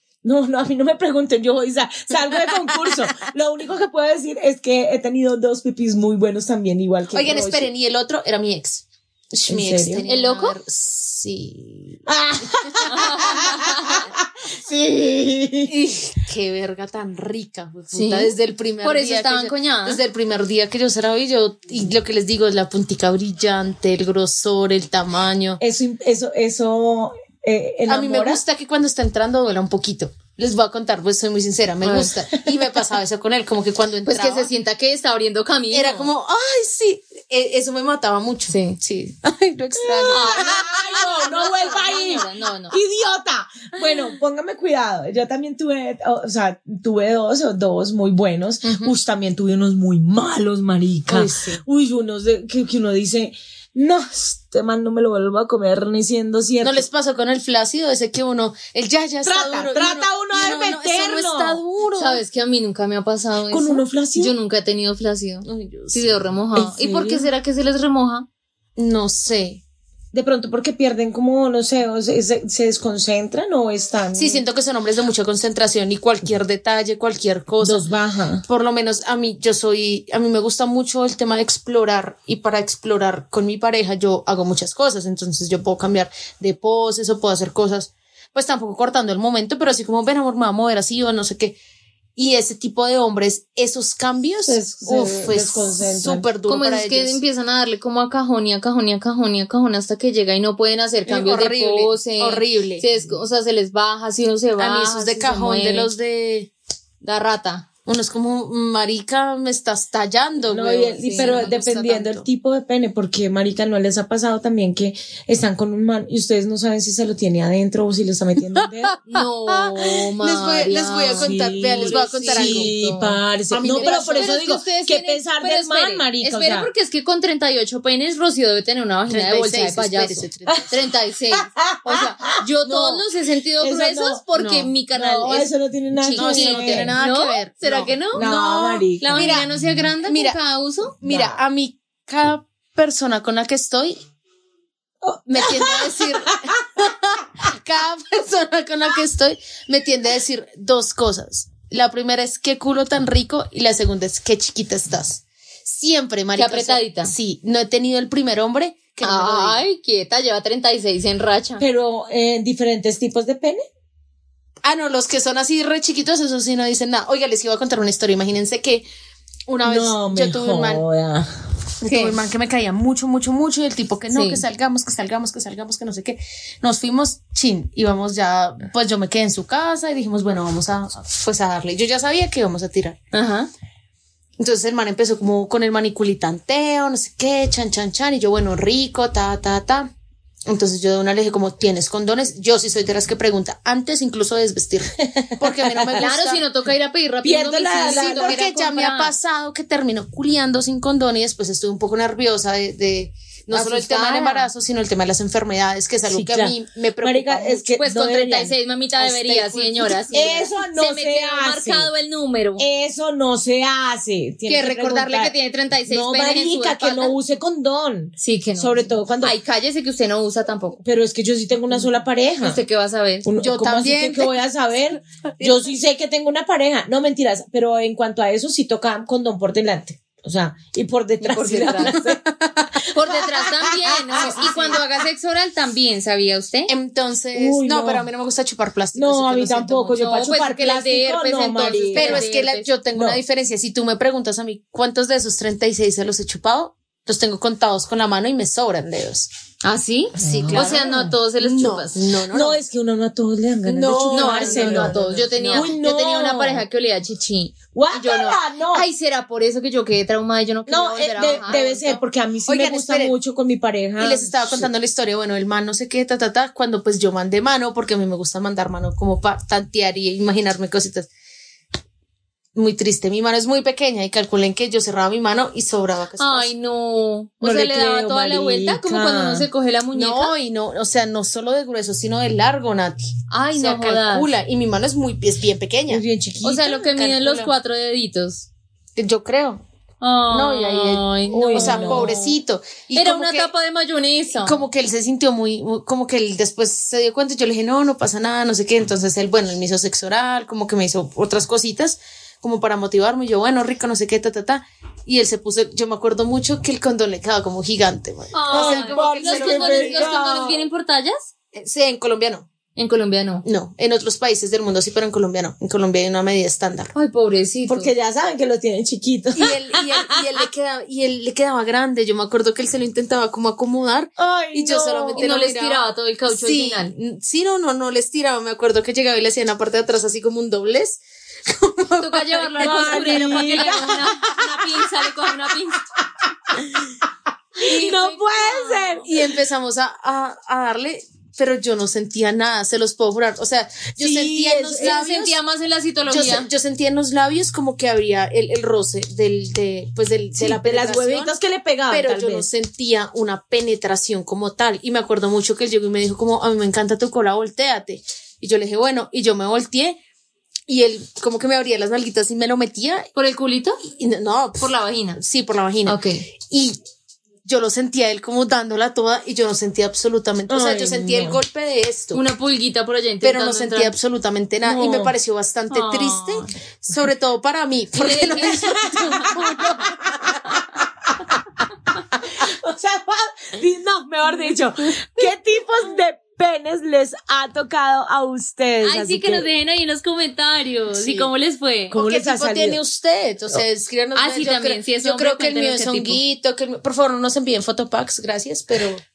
No, no, a mí no me pregunten, yo voy, sa- salgo de concurso. Lo único que puedo decir es que he tenido dos pipis muy buenos también, igual que Oigan, Rochi. esperen, y el otro era mi ex. Ush, ¿En mi ex serio? tenía ¿El una loco? ver- Sí. Sí. Y qué verga tan rica, fue puta, Sí. desde el primer Por eso día que estaban yo- coñadas. Desde el primer día que yo y yo y lo que les digo es la puntica brillante, el grosor, el tamaño. Eso, eso, eso. eh, A mí me enamora. gusta que cuando está entrando duela un poquito. Les voy a contar, pues soy muy sincera, me A ver. gusta. Y me pasaba eso con él, como que cuando Pues entraba que se sienta que está abriendo camino. era como, ay, sí, E- eso me mataba mucho. Sí. sí. Ah, Ay, lo extraño. Ay, no, no vuelva ahí. No, no. ¡Idiota! Bueno, póngame cuidado. Yo también tuve, o o sea, tuve dos, o dos muy buenos. Uy, también tuve unos muy malos, marica. Uy, sí. Uy, unos de, que, que uno dice, no, este man no me lo vuelvo a comer ni siendo cierto. ¿No les pasó con el flácido ese que uno, el ya, ya está Trata, duro? y trata uno y de no, eso meterlo. no está duro. ¿Sabes que a mí nunca me ha pasado ¿Con eso? uno flácido? Yo nunca he tenido flácido. Ay, yo Sí, sí. de remojado. ¿En ¿Y por qué serio? será que se les remoja? No sé. De pronto porque pierden como, no sé, o se, se- se desconcentran o están. Sí, siento que son hombres de mucha concentración y cualquier detalle, cualquier cosa. Dos baja. Por lo menos a mí, yo soy, a mí me gusta mucho el tema de explorar y para explorar con mi pareja yo hago muchas cosas, entonces yo puedo cambiar de poses o puedo hacer cosas, pues tampoco cortando el momento, pero así como, ven amor, me voy a mover así o no sé qué. Y ese tipo de hombres, esos cambios, Se- se uf, es desconcentran. súper duro Como para esos que ellos. empiezan a darle como a cajón y a cajón y a cajón y a cajón hasta que llega y no pueden hacer cambios horrible, de pose. horrible. Se des- o sea, se les baja, si uno se A baja. Ah, mí esos si de se cajón, de mueve. los de... Da rata. Uno es como, marica, me estás tallando, No, weón". y el- y- Sí, pero no me gusta dependiendo del tanto. tipo de pene, porque marica, ¿no les ha pasado también que están con un man y ustedes no saben si se lo tiene adentro o si le está metiendo un dedo? No, Les voy, les voy a María. contar, vean, les voy a contar sí, algo. parce. Ah, A mí No, me pero pasó. por eso es que digo, ustedes qué tienen- pensar pero del man, espere, marica. o espere, sea. porque es que con 38 peines Rocío debe tener una vagina de bolsa de 36, payaso. espérese, 36. O sea, yo todos los he sentido eso gruesos no, porque no, mi canal no, es eso no tiene nada chiquito. que No, eso ver. no tiene nada ¿No? que ver. ¿Será No. que no? No, marica. La vagina no se agranda mira. con cada uso. Mira, No. a mí cada persona con la que estoy Oh. me tiende a decir cada persona con la que estoy me tiende a decir dos cosas. La primera es qué culo tan rico y la segunda es qué chiquita estás. Siempre, marica. o sea, apretadita. sí, no he tenido el primer hombre que no me lo Ah, diga. Ay, quieta, lleva 36 en racha. Pero eh, diferentes tipos de pene. Ah, no, los que son así re chiquitos, esos sí no dicen nada. Oiga, les iba a contar una historia. Imagínense que una vez no, me yo tuve un man joda. Yo ¿Qué? tuve un man que me caía mucho, mucho, mucho, y el tipo que no, Sí. que salgamos, que salgamos, que salgamos, que no sé qué. Nos fuimos, chin, íbamos ya, pues yo me quedé en su casa y dijimos, bueno, vamos a, pues a darle. Yo ya sabía que íbamos a tirar. Ajá. Entonces el man empezó como con el maniculitanteo, no sé qué, chan, chan, chan, y yo, bueno, rico, ta, ta, ta. Entonces yo de una le dije como, ¿tienes condones? Yo sí soy de las que pregunta, antes incluso de desvestir, porque a mí no me gusta. Claro, si no toca ir a pedir rápido. Pierdo la- domicilio, la- si Sí, toca ir a porque ya me ha comprar. pasado que termino culiando sin condón y después estuve un poco nerviosa de, de no solo el tema del Asustada. embarazo, sino el tema de las enfermedades, que es algo Sí, que a claro. mí me preocupa. Marica, es mucho. que Pues no con deberían. 36, mamita, Hasta debería, el cu- señora. sí, Eso debería. no se me se quedó hace. marcado el número. Eso no se hace. Tiene que recordarle preguntar. que tiene 36 No, penes en su marica, que espalda. no use condón. Sí, que no. Sobre todo cuando. Ay, cállese que usted no usa tampoco. Pero es que yo sí tengo una sola pareja. ¿Usted qué va a saber? Ah. Uno- Yo ¿cómo así también. que qué voy a saber? Yo sí sé que tengo una pareja. No, mentiras. Pero en cuanto a eso, sí toca condón por delante. O sea, y por detrás. por sí detrás. la- Por detrás también. ¿no? Y cuando haga sexo oral también, ¿sabía usted? Entonces, Uy, no, no. pero a mí no me gusta chupar plástico. No, así que a mí lo siento tampoco. mucho. Yo para No, pues, chupar que les dé plástico, herpes, no, entonces, marica. Pero es que la- yo tengo No. una diferencia. Si tú me preguntas a mí cuántos de esos 36 se los he chupado, los tengo contados con la mano y me sobran dedos. ¿Ah, sí? Sí, claro. O sea, no a todos se les chupas. No, No, es que uno no a todos le dan ganas de No, No, chuparse. no, no, a todos. Yo tenía, Uy, yo no. tenía una pareja que olía a chichi. Y yo Guácala, no. Ay, será por eso que yo quedé traumada y yo no quería No, eh, volver a de- bajar? debe ser, porque a mí sí Oigan, me gusta esperen. mucho con mi pareja. Y Ah, les estaba contando la historia, bueno, el man no sé qué, ta, ta, ta, cuando pues yo mandé mano, porque a mí me gusta mandar mano como para tantear y imaginarme cositas. Muy triste, mi mano es muy pequeña y calculen que yo cerraba mi mano y sobraba casi. Ay, no. O No sea, le le, daba creo, toda la vuelta, como marica. cuando uno se coge la muñeca. No, y no, o sea, no solo de grueso, sino de largo, Nati. Ay, O sea, no jodas. calcula. Y mi mano es muy es bien pequeña. Es pues, bien chiquita. O sea, lo que miden los calcula. cuatro deditos. Yo creo. No, y ahí. Ay, no. o sea, no. pobrecito. Y Era como una que- tapa de mayonesa. Como que él se sintió muy, muy- como que él después se dio cuenta y yo le dije, no, no pasa nada, no sé qué. Entonces él, bueno, él me hizo sexo oral, como que me hizo otras cositas, como para motivarme. Y yo, bueno, rico, no sé qué, ta, ta, ta. Y él se puso, yo me acuerdo mucho que el condón le quedaba como gigante. man. Ay, o sea, como que ¿Los se- condones, los pegado. condones vienen por tallas? Eh, Sí, en Colombia no. En Colombia no. No, en otros países del mundo sí, pero en Colombia no. En Colombia hay una medida estándar. Ay, pobrecito. Porque ya saben que lo tienen chiquito. y él, y él- y él le quedaba, y él le quedaba grande. Yo me acuerdo que él se lo intentaba como acomodar. Ay, Y yo no. solamente y no lo les miraba. tiraba todo el caucho al Sí, final. n- sí, no, no, no les tiraba. Me acuerdo que llegaba y le hacían la parte de atrás así como un doblez. Toca llevarlo al costurero para que le haga una, una pinza, le coja una pinza. No puede ser. Y empezamos a, a- a darle, pero yo no sentía nada, se los puedo jurar. O sea, yo Sí, sentía en eso- los eso La labios. sentía más en la yo, citología. se- yo sentía en los labios como que habría el, el roce del, de, pues del, de la de las penetración. huevitas que le pegaban. pero tal yo vez. no sentía una penetración como tal. Y me acuerdo mucho que él llegó y me dijo como, a mí me encanta tu cola, volteate. Y yo le dije, bueno, y yo me volteé y él como que me abría las nalguitas y me lo metía. ¿Por el culito? Y no, no, Por la vagina. sí, por la vagina. Ok. Y yo lo sentía a él como dándola toda y yo no sentía absolutamente, o sea, Ay, yo sentía no. el golpe de esto. Una pulguita por allá pero intentando no sentía entrar. absolutamente nada y No. me pareció bastante Ay. triste, sobre todo para mí, porque no me O sea, di- no, mejor dicho, ¿qué tipos de penes les ha tocado a ustedes? Ay, Así sí, que, nos dejen ahí en los comentarios. Sí. ¿Y cómo les fue? ¿Cómo ¿O qué les ha tipo salido? tiene usted? O sea, escríbanos. Ah, más. sí, yo también, creo, si es yo hombre, creo que el mío cuéntenos es qué tipo. honguito. Que el mío- por favor, no nos envíen fotopacks, gracias, pero